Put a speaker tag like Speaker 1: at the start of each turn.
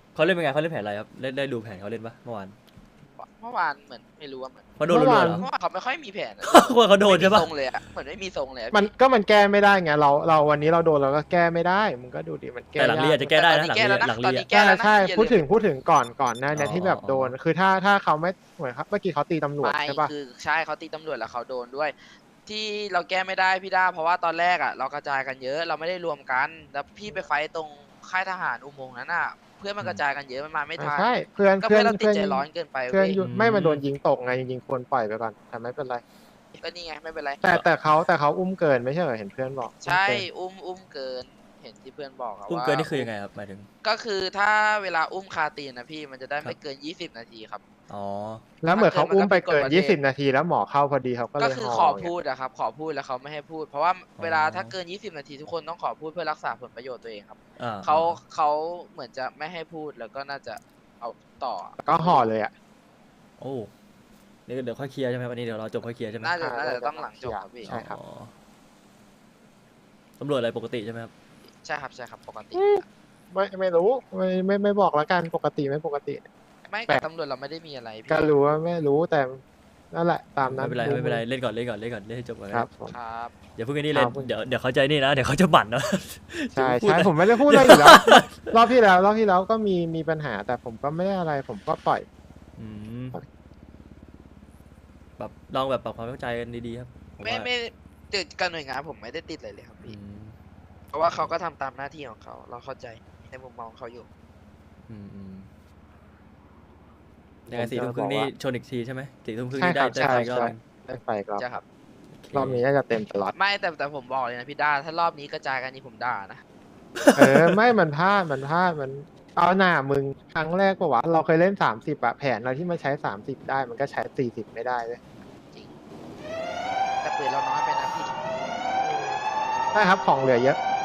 Speaker 1: เขาเล่นเป็นไงเขาเล่นแผนอะไรครับได้ได้ดูแผนเขาเล่นปะเมื่อวาน
Speaker 2: เมื่อวานเหมือนไม่รู้ว่าเหมือน
Speaker 1: เพราะโดนรัวๆเหรอ
Speaker 2: เมื่อวานเขาไม่ค่อยมีแผนอะ
Speaker 1: คนเขาโดนใช่ปะ
Speaker 2: ไม่มีทรงเลยอะเหมือนไม่มีทรงเลยอะ
Speaker 3: มันก็มันแก้ไม่ได้ไงเราเราวันนี้เราโดนเราก็แก้ไม่ได้มึงก็ดูดิมันแก้
Speaker 1: แต่หลังเรีย
Speaker 3: ยาก
Speaker 1: จะแก้ได้นะหลัง
Speaker 2: แก้
Speaker 1: เรี
Speaker 2: แล้
Speaker 1: ยว
Speaker 2: นะ
Speaker 1: หลัง
Speaker 2: ตอน
Speaker 1: เรีย
Speaker 2: นี้แก้
Speaker 3: ใช่
Speaker 2: แล้วนะ
Speaker 3: ใช่
Speaker 2: เย็นเลย
Speaker 3: พูดถึงพูดถึงก่อนก่อนหน้าเนี้
Speaker 1: อ๋อ
Speaker 3: ที่แบบโดนคือถ้าถ้าเขาไม่เหมือนครับเมื่อกี้เขาตีตำรวจ
Speaker 2: ไม่
Speaker 3: ใช่ปะ
Speaker 2: คือใช่เขาตีตำรวจแล้วเขาโดนด้วย ที่เราแก้ไม่ได้พี่ด้าเพราะว่าตอนแรกอะเรากระจายกันเยอะเราไม่ได้รวมกัน แล้วพี่ไปไฟต์ตรงค่ายทหารอุโมงค์นั้นอะ เพื่อนมันกระจายกันเยอะมันมาไม่ทัน
Speaker 3: ใช่เพื่อน
Speaker 2: ก็
Speaker 3: เพื่
Speaker 2: เพื่
Speaker 3: อ
Speaker 2: อนนเราติด
Speaker 3: เพื่อน
Speaker 2: ใจร้อนเกินไป
Speaker 3: เพื่อน
Speaker 2: เว้ย
Speaker 3: อยู่ไม่มันโดนยิงตกไงจริงๆควรปล่อยไปก่อนแต่ไม่เป็นไร
Speaker 2: ก็นี่ไงไม่เป็นไร
Speaker 3: แต่แต่เขาแต่เขาอุ้มเกินไม่ใช่เหรอเห็นเพื่อนบอก
Speaker 2: ใช่
Speaker 3: อุ้มเกิน
Speaker 2: อุ้มอุ้มเกิน เห็นที่เพื่อนบอกอะ
Speaker 1: อุ้ม
Speaker 2: ว่า
Speaker 1: เกินนี่คือยังไงครับหมายถึง
Speaker 2: ก็คือถ้าเวลาอุ้มคาตีนนะพี่มันจะได้ไม่เกิน 20 นาทีครับ
Speaker 1: อ๋อ
Speaker 3: แล้วเหมือนเขาอุ้มไปเกิน
Speaker 2: มันก็ผิดกฎประเทศ
Speaker 3: ยี่สิบนาทีแล้วหมอเข้าพอดีเขาก็เล
Speaker 2: ก็
Speaker 3: ย
Speaker 2: คือ
Speaker 3: ห่
Speaker 2: ขอ
Speaker 3: ไง
Speaker 2: พูดอะครับ ขอพูดแล้วเขาไม่ให้พูด เพราะว่าเวลาถ้าเกิน20นาทีทุกคนต้องขอพูดเพื่อรักษาผลประโยชน์ตัวเองครับ
Speaker 1: อ่า
Speaker 2: เขาเขาเหมือนจะไม่ให้พูดแล้วก็น่าจะเอาต่อ
Speaker 3: ก็ห่อเลยอะ
Speaker 1: โอ้เดี๋ยวเดี๋ยวค่อยเคลียร์ใช่ไหมวันนี้เดี๋ยวเราจบค่อยเคลียร์ใช่ไหม
Speaker 2: น่าจะ
Speaker 3: อ่า
Speaker 2: น่าจะต้องหลังจบครับพี่
Speaker 3: ใช่ครับ
Speaker 1: อ๋อตำรวจอะไรปกติใช่ไหมครับ
Speaker 2: ใช่ครับใช่ครับปกติ
Speaker 3: ไม่ไม่รู้ไม่ไม่ไม่บอกแล้วกันปกติไม่ปกติ
Speaker 2: ไม่
Speaker 3: แปล
Speaker 2: กับ
Speaker 3: ก
Speaker 2: ตำรวจเราไม่ได้มีอะไรพี่
Speaker 3: ก็รู้ว่าไม่รู้แต่นั่นแหละตามนั้น
Speaker 1: ไม่เป็นไรไม่เป็นไรเล่นก่อนเล่นก่อนเล่นก่อนเล่นให้จบก่อน
Speaker 3: ครับผม
Speaker 2: ครับ
Speaker 1: อย่าเพิ่งไอ้นี่เลย
Speaker 3: ครับ
Speaker 1: เดี๋ยวเดี๋ยวเขาใจนี่นะเดี๋ยวเขาจะหมั่นนะ
Speaker 3: ใช่
Speaker 1: จะพูด
Speaker 3: ใช่
Speaker 1: อะไร
Speaker 3: ผมไม่ได้พูดอะไรอยู่แล้วรอบที่แล้วรอบที่แล้วก็มีมีปัญหาแต่ผมก็ไม่ได้อะไรผมก็ปล่อย
Speaker 1: อืมแบบลองแบบปรับความเข้าใจกันดีๆครับผ
Speaker 2: ไม่
Speaker 1: ว่า
Speaker 2: ไม่ติดกับหน่วยงานผมไม่ได้ติดเลยเลยครับ
Speaker 1: อื
Speaker 2: พี่
Speaker 1: ม
Speaker 2: เพราะว่าเขาก็ทำตามหน้าที่ของเขา เราเข้าใจในมุมมองเขาอยู่
Speaker 1: อืมอืม ยังไง
Speaker 3: ผม
Speaker 1: สี่
Speaker 3: จะ
Speaker 1: ทุ่มครึ่ง
Speaker 3: บอก
Speaker 1: นี่
Speaker 3: ว่า
Speaker 1: ชนอีกทีใช่ไหมสี่ทุ่มครึ่ง
Speaker 3: ใช่
Speaker 1: นี่ได้
Speaker 3: ครับ
Speaker 1: ได้
Speaker 3: ใช่
Speaker 1: ไปอีกรอบ
Speaker 3: ใช่
Speaker 1: หนึ่ง
Speaker 3: ได้ไปอีกรอบ
Speaker 2: ใช่ครับ
Speaker 1: โเค
Speaker 3: รอบนี้น่าจะเต็มตลอด
Speaker 2: ไม่แต่แต่ผมบอกเลยนะพี่ด้าถ้ารอบนี้กระจายกันนี่ผมด่านะ
Speaker 3: เออ ไม่มันพลาดมันพลาดมันเอาหน้ามึงครั้งแรกปะวะเราเคยเล่นสามสิบอะแผนเราที่มันใช้สามสิบได้มันก็ใช้สี่สิบไม่ได้เลย
Speaker 2: แต่ปืนเราน้อยไปนะพี่
Speaker 3: ใช่ครับของเหลือเยอะ